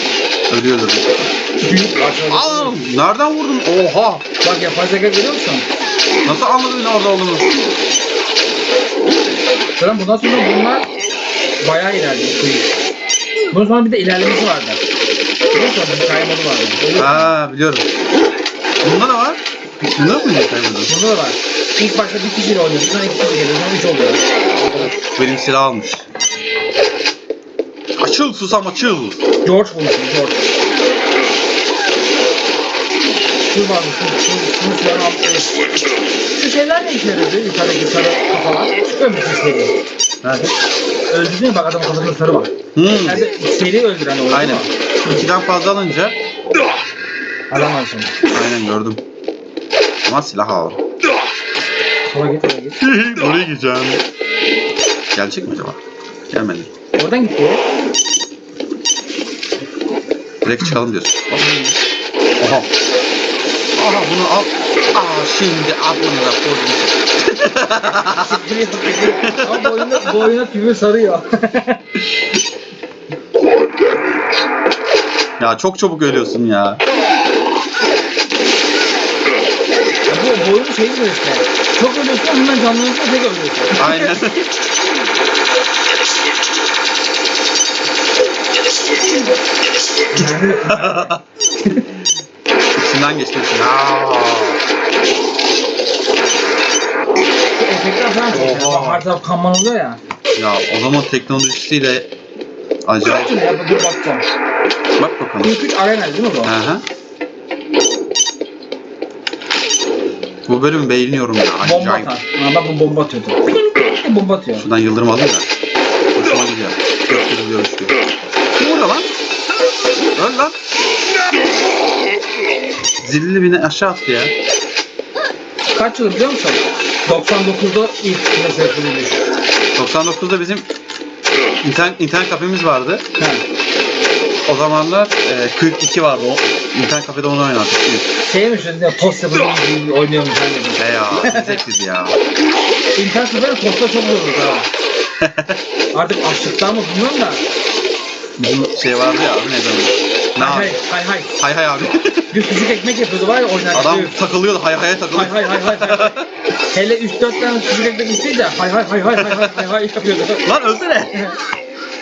Ölüyordur. Aa, nereden vurdun? Oha! Bak yapay zeka görüyor musun? Nasıl anladın orada olduğunu? Zaten bundan sonra bunlar bayağı ilerledi. Kuyu. Bundan sonra bir de ilerlemesi vardı. Biliyor musun? Hikaye modu vardı. Öyle- Ha biliyorum. Bunda da var. Bunda mı? Bunda da var. İlk başta bir kişiyle oynuyordu. Sonra iki kişi geliyor. Sonra üç oluyor. Benim silah almış. Açıl susam açıl. George bulmuşum George. Şu varmış. Şu, şu, şunu silahını almış. Şu şeyler ne işe yarıyordu? Yukarıdaki sarı kafalar. Mu seri? Nerede? Öldürdün ya bak adamın kafasında sarı var. Hmm. Yani seri öldüren o. Aynen. İkiden fazla alınca Adam şimdi. aynen gördüm. Ama silah al. Sola git sola git. Oraya gideceğim. Gelecek mi acaba? Gelmedi. Oradan gitti. Direkt çıkalım diyorsun. Oha. Aha bunu al. Aa şimdi aklımda koydum. Ama boyuna, boyuna tümü sarıyor. Ya çok çabuk ölüyorsun ya. Ya bu boyun şeyi işte? Çok ölüyorsun hemen canlanıyorsun tek ölüyorsun. Aynen. İçinden geçti. Efektler falan güzel. Oha. Bak her taraf kanman oluyor ya. Ya o zaman teknolojisiyle acayip. Şimdi ya dur bakacağım. Bak bakalım. İlk üç arena değil mi bu? Aha. Bu bölümü beğeniyorum ya. Bomba Acayip. atar. Ha, bak bu bomba atıyordu. bomba atıyor. Şuradan yıldırım alayım da. Hoşuma gidiyor. Güzel görüşüyor. Kim orada lan? Öl lan. Zilli beni aşağı attı ya. Kaç yıl biliyor musun? 99'da ilk mesela yapılmış. 99'da bizim internet, internet kafemiz vardı. Ha. O zamanlar e, 42 vardı. O, internet kafede onu oynardık. Şey mi şimdi post yapıldığım gibi oynuyorum ben dedim. He ya, zevkliydi ya. İnternet seferi posta çok zordu ha. Artık açlıktan mı bilmiyorum da. Bu şey vardı ya, adı neydi onun? Ne Hay abi? hay hay hay. Hay hay abi. Bir sucuk ekmek yapıyordu var ya oynarken. Adam takılıyordu, hay hay'a Hay takılıyordu. hay hay hay hay. Hele 3-4 tane sucuk ekmek isteyince hay hay hay hay hay hay hay hay yapıyordu. Lan ölsene.